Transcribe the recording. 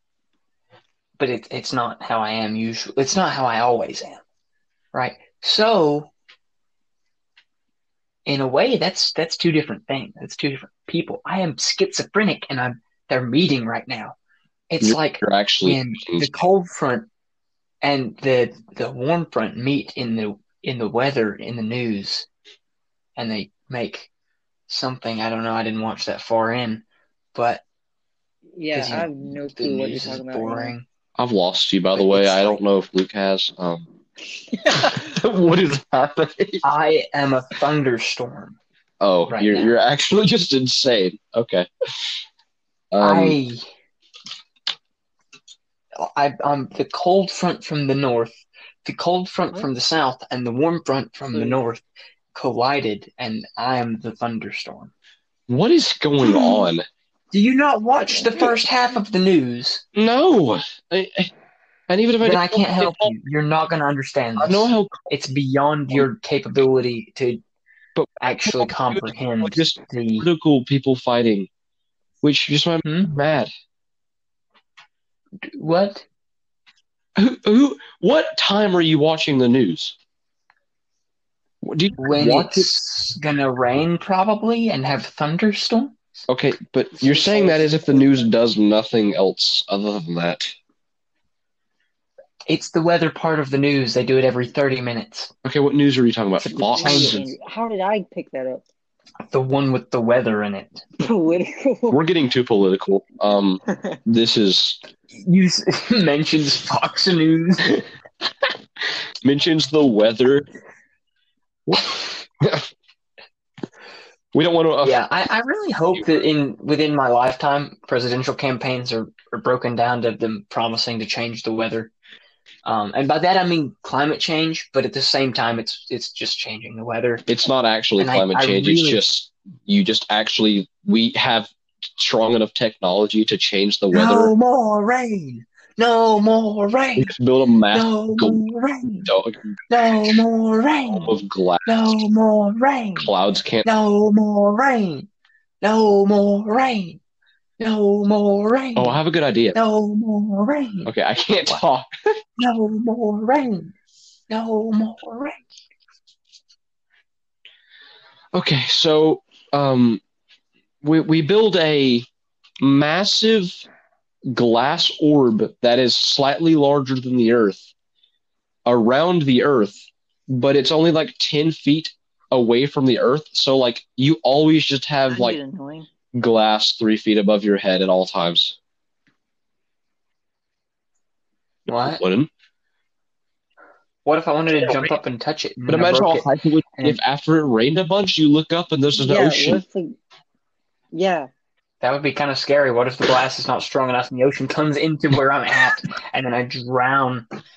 But it, it's not how I am usually. It's not how I always am, right? So, in a way, that's that's two different things. That's two different people. I am schizophrenic, and I'm they're meeting right now. It's You're- like You're actually. when the cold front and the the warm front meet in the in the weather in the news and they make something i don't know i didn't watch that far in but Yeah, 'cause, you I have know, no the clue what you're news is talking about. boring I've lost you, by the But way. it's I like- don't know if Luke has. Um, right what is happening? i am a thunderstorm Oh, Right you're now. you're actually just insane. Okay. Um, i I, I'm the cold front from the north, the cold front What? from the south, and the warm front from the Hmm. north collided, and I am the thunderstorm. what is going on? Do you not watch the first half of the news? No, I, I, and even if I, then did- I can't help you. You're not going to understand I this. know how It's beyond your capability to But- actually comprehend like, just the. political people fighting, which just made Hmm? me mad. What? Who, who? What time are you watching the news? What- Do you When watch it? it's going to rain probably and have thunderstorm? Okay, but you're saying that as if the news does nothing else other than that. It's the weather part of the news. They do it every 30 minutes. Okay, what news are you talking about? It's a Fox. change and- Andrew, How did I pick that up? The one with the weather in it. Political. We're getting too political. Um, this is You s- mentions Fox News. mentions the weather. We don't uh, want to. yeah, I, I really hope that in within my lifetime, presidential campaigns are, are broken down to them promising to change the weather. Um, and by that I mean climate change, but at the same time, it's it's just changing the weather. It's not actually And I- climate I change. It's really- just you just actually we have strong enough technology to change the weather. No more rain. No more We rain. just build a massive No more rain. dog No more rain. of glass. No more rain. Clouds can't. No more rain. No more rain. No more rain. Oh, I have a good idea. No more rain. Okay, I can't talk. No more rain. No more rain. Okay, so um, we we build a massive glass orb that is slightly larger than the Earth around the Earth, but it's only like ten feet away from the Earth. So like you always just have That'd like get annoying. glass three feet above your head at all times. What? Wouldn't? What if I wanted to jump up and touch it? But imagine how it. hype it would be if And- after it rained a bunch, you look up and there's an yeah, ocean. What if, like, yeah, That would be kind of scary. What if the glass is not strong enough and the ocean comes into where I'm at and then I drown